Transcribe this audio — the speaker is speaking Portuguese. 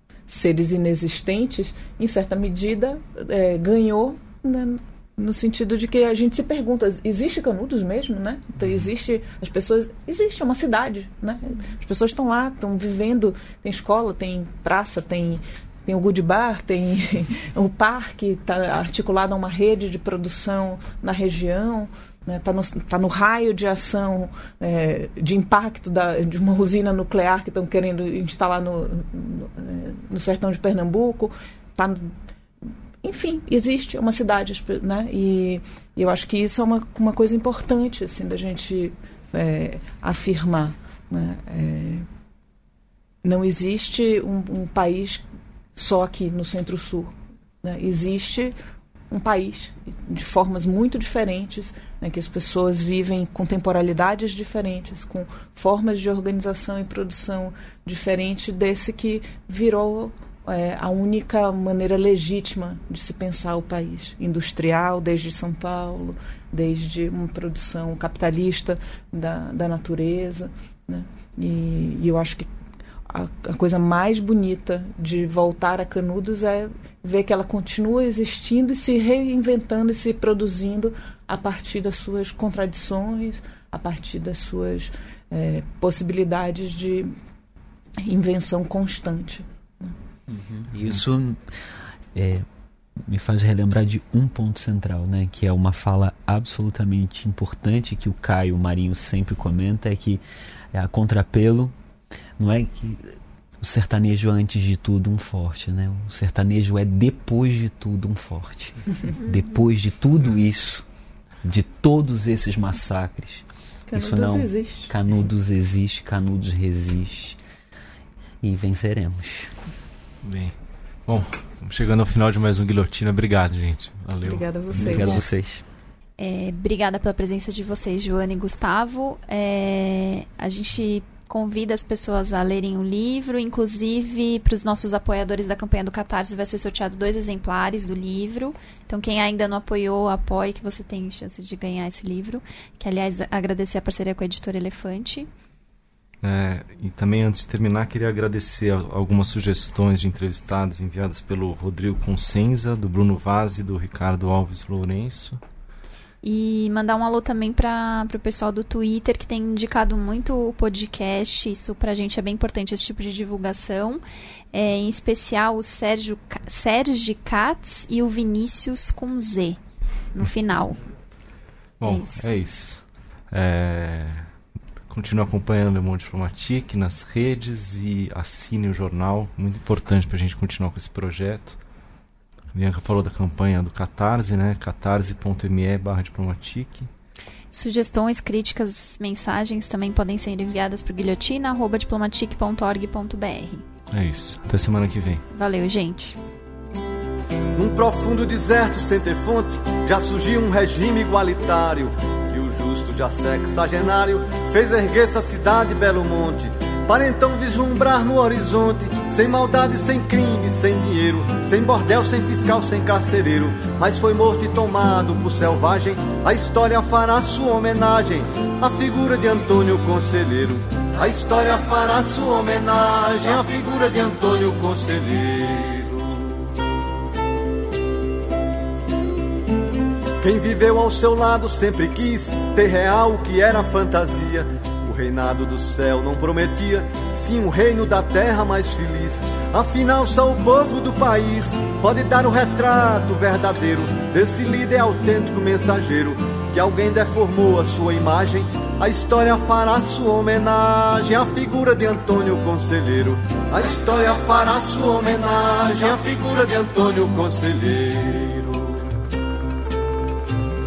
seres inexistentes, em certa medida é, ganhou né, no sentido de que a gente se pergunta existe Canudos mesmo, né? Então, existe as pessoas existe é uma cidade, né? As pessoas estão lá, estão vivendo, tem escola, tem praça, tem tem o Good Bar, tem o parque, está articulado a uma rede de produção na região, está né, no, tá no raio de ação é, de impacto da, de uma usina nuclear que estão querendo instalar no, no, é, no sertão de Pernambuco. Tá, enfim, existe uma cidade, né? E, e, eu acho que isso é uma, uma coisa importante assim da gente é, afirmar. Né? É, não existe um, um país só aqui no Centro-Sul. Né? Existe um país de formas muito diferentes, né, que as pessoas vivem com temporalidades diferentes, com formas de organização e produção diferente desse que virou é, a única maneira legítima de se pensar o país industrial, desde São Paulo, desde uma produção capitalista da, da natureza. Né? E, e eu acho que a, a, coisa mais bonita de voltar a Canudos é ver que ela continua existindo e se reinventando e se produzindo a partir das suas contradições, a partir das suas é, possibilidades de invenção constante. Uhum. Isso é, me faz relembrar de um ponto central, né, que é uma fala absolutamente importante que o Caio Marinho sempre comenta, é que é a contrapelo não é que o sertanejo é antes de tudo um forte, né? O sertanejo é depois de tudo um forte. depois de tudo isso, de todos esses massacres, Canudos isso não existe. Canudos existe, Canudos resiste e venceremos. Bem. Bom, chegando ao final de mais um Guilhotina. Obrigado, gente. Valeu. Obrigada a vocês. Obrigado a vocês. É, obrigada pela presença de vocês, Joana e Gustavo. É, a gente convida as pessoas a lerem o livro, inclusive para os nossos apoiadores da campanha do Catarse vai ser sorteado dois exemplares do livro. Então quem ainda não apoiou, apoie que você tem chance de ganhar esse livro. Que aliás agradecer a parceria com a editora Elefante. É, e também antes de terminar queria agradecer algumas sugestões de entrevistados enviadas pelo Rodrigo Consenza, do Bruno Vaz e do Ricardo Alves Lourenço. E mandar um alô também para o pessoal do Twitter, que tem indicado muito o podcast. Isso para a gente é bem importante, esse tipo de divulgação. É, em especial o Sérgio, Sérgio Katz e o Vinícius com Z no final. Bom, é isso. É isso. Continue acompanhando Le Monde Diplomatique nas redes e assine o jornal. Muito importante para a gente continuar com esse projeto. Bianca falou da campanha do Catarse, né? catarse.me barra diplomatique. Sugestões, críticas, mensagens também podem ser enviadas para guilhotina.diplomatique.org.br. É isso. Até semana que vem. Valeu, gente. Num profundo deserto sem ter fonte, já surgiu um regime igualitário. O justo já sexagenário fez erguer essa cidade Belo Monte para então vislumbrar no horizonte, sem maldade, sem crime, sem dinheiro, sem bordel, sem fiscal, sem carcereiro, mas foi morto e tomado por selvagem. A história fará sua homenagem à figura de Antônio Conselheiro. A história fará sua homenagem à figura de Antônio Conselheiro. Quem viveu ao seu lado sempre quis ter real o que era fantasia. O reinado do céu não prometia, sim um reino da terra mais feliz. Afinal, só o povo do país pode dar o retrato verdadeiro desse líder autêntico mensageiro que alguém deformou a sua imagem. A história fará sua homenagem à figura de Antônio Conselheiro. A história fará sua homenagem à figura de Antônio Conselheiro.